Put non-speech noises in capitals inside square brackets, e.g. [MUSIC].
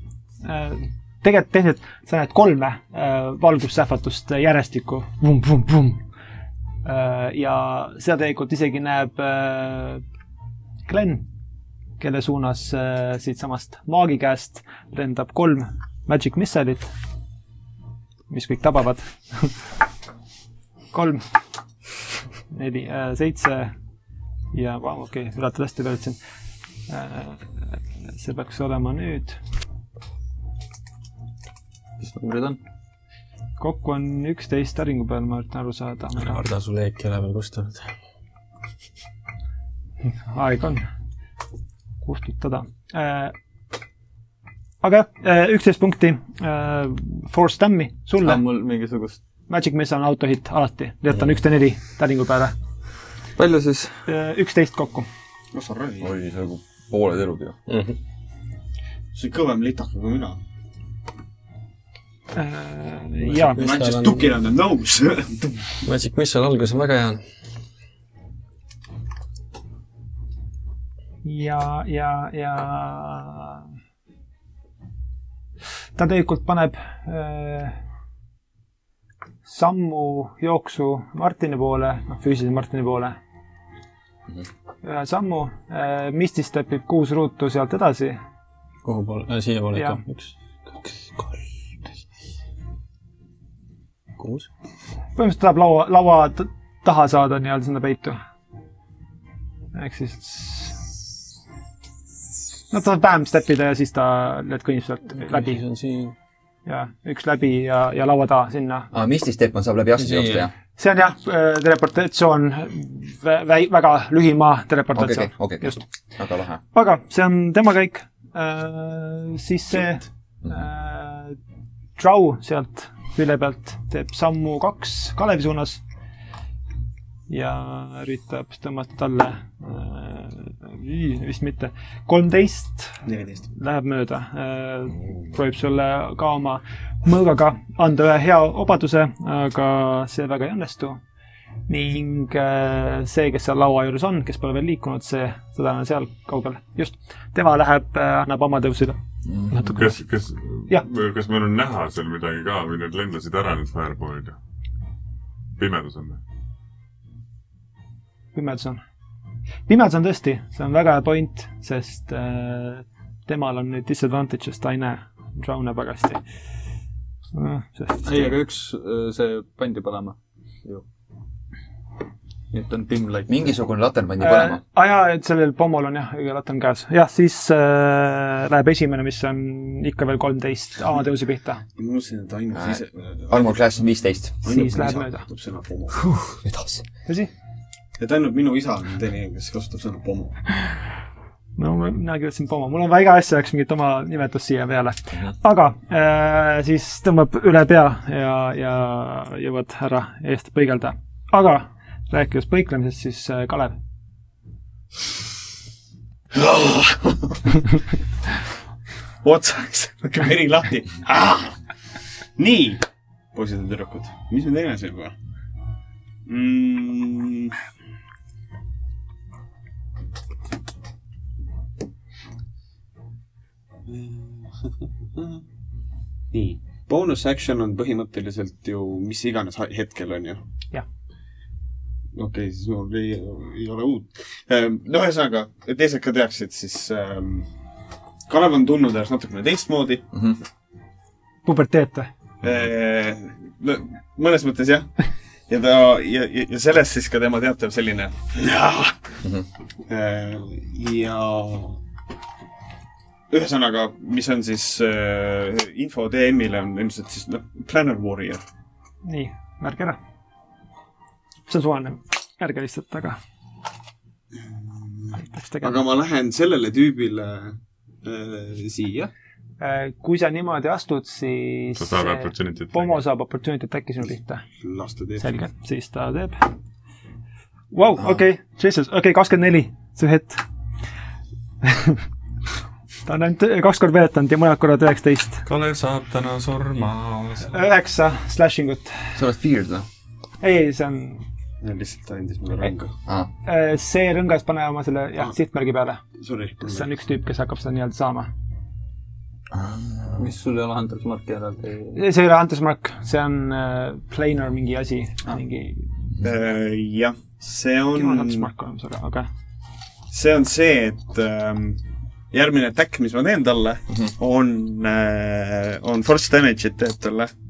äh, tegelikult tehniliselt sa näed kolme äh, valgussähvatust järjestikku . Äh, ja seda tegelikult isegi näeb äh, Glen kelle suunas äh, siitsamast maagi käest lendab kolm magic missile'it , mis kõik tabavad . kolm , neli äh, , seitse ja vau , okei okay, , ületad hästi pealt siin äh, . see peaks olema nüüd , mis numbrid on ? kokku on üksteist päringu peal , ma üritan aru saada , Harda , sul leek ei ole veel kustunud . aeg on kustutada äh, . aga jah , üksteist punkti äh, force dam'i sulle on . mul mingisugust , Magic Missile on autohitt alati , jätan üks ja neli täringu peale . palju siis ? üksteist kokku . no sa raisk , oi , see on nagu pooled elud ju . sa oled kõvem litaka kui mina . Äh, ja , ma olen siis tukil on ta nõus . [LAUGHS] Magic Missile algus on väga hea . ja , ja , ja . ta tegelikult paneb äh, sammu jooksu Martini poole , noh füüsilise Martini poole . ühe sammu äh, , Mistis täpib kuus ruutu sealt edasi kuhu poole äh, , siiapoole Jah. ikka . üks , kaks , kolm , neli , kuus . põhimõtteliselt tahab laua , laua t- taha saada nii-öelda sinna peitu . ehk siis . no ta saab vähem step ida ja siis ta lihtsalt kõnnib sealt läbi siis on siin . ja üks läbi ja , ja laua taha sinna . aa , Mistis teeb , ma saab läbi asjade Nii. joosta , jah ? see on jah , teleportatsioon , vä- , väga lühimaa okei , teleportatsioon okei , okei , just . okei . väga lahe . aga see on tema käik äh, . siis see äh, Drow sealt külje pealt teeb sammu kaks Kalevi suunas . ja üritab tõmmata talle äh, , vist mitte , kolmteist neliteist . läheb mööda . proovib sulle ka oma mõõgaga anda ühe hea obaduse , aga see väga ei õnnestu . ning äh, see , kes seal laua juures on , kes pole veel liikunud , see , seda on seal kaugel , just . tema läheb , annab oma tõusule natuke . kas , kas Jah. , kas meil on näha seal midagi ka või need lendasid ära , need fireballid ? pimedus on või ? pimedus on . pimedus on tõesti , see on väga hea point , sest äh, temal on nüüd disadvantage , sest ta ei näe , drown näeb väga hästi . Äh, ei , aga üks , see pandi põlema ju . nii et on pimm läinud . mingisugune latern pandi Äh. põlema . aa jaa , et sellel pommol on jah , õige latt on käes . jah , siis äh, läheb esimene , mis on ikka veel kolmteist amatõusi pihta . ma mõtlesin , et ainult Äh, ise . Armor Class on viisteist . siis läheb mööda. kasutab sõna pomo . edasi . tõsi ? et ainult minu isa on teine , kes kasutab sõna pomo . no ma- mina kirjutasin pomo , mul on väga asja jaoks mingit oma nimetust siia peale . aga äh, siis tõmbab üle pea ja , ja jõuad härra eest põigelda . aga rääkides põiklemisest , siis äh, Kalev , [LAUGHS] otsaks , hakkab veri lahti . nii , poisid ja tüdrukud , mis me teeme siin kohe mm. ? [LAUGHS] nii , bonus action on põhimõtteliselt ju mis iganes ha- hetkel , on ju ? Jah. okei okay, , siis mul ei, ei ole uut . Ehm, no ühesõnaga , et teised ka teaksid , siis ähm, Kalev on tundnud ennast natukene teistmoodi . puberteet või ? Ehm, no mõnes mõttes jah . ja ta ja , ja, ja sellest siis ka tema teatav selline . ja ühesõnaga , mis on siis eh, info DM-ile on ilmselt siis noh , Planner Warrior . nii , märge ära . see on suvaline märge lihtsalt , aga . aitaks aga tegema . ma lähen sellele tüübile eh, siia . Äh, kui sa niimoodi astud , siis . sa saad opportunity't . Pomo saab opportunity attack'i sinu pihta . las ta teeb . selge , siis ta teeb . Vau , Ah. okei , Jesus , okei , kakskümmend neli , see hett . [LAUGHS] ta on ainult äh, kaks korda veeretanud ja mõned korrad üheksateist . Kalev saab täna surma . üheksa slashing ut . sa oled noh? feared või ? ei , see on , lihtsalt ta andis mulle rõnga . see rõngas pane oma selle , Ah. jah , sihtmärgi peale . Sorry . see on üks tüüp , kes hakkab seda nii-öelda saama . mis sul ei ole Hunter's Marki ära teinud ? see ei ole Hunter's Mark , see on äh, planar mingi asi , Ah. mingi , Äh, jah , see kindlalt on on Hunter's . Mark olemas , aga , aga see on see , et ähm, järgmine attack , mis ma teen talle mm , Mhm. -hmm. on äh, , on force damage'it teeb talle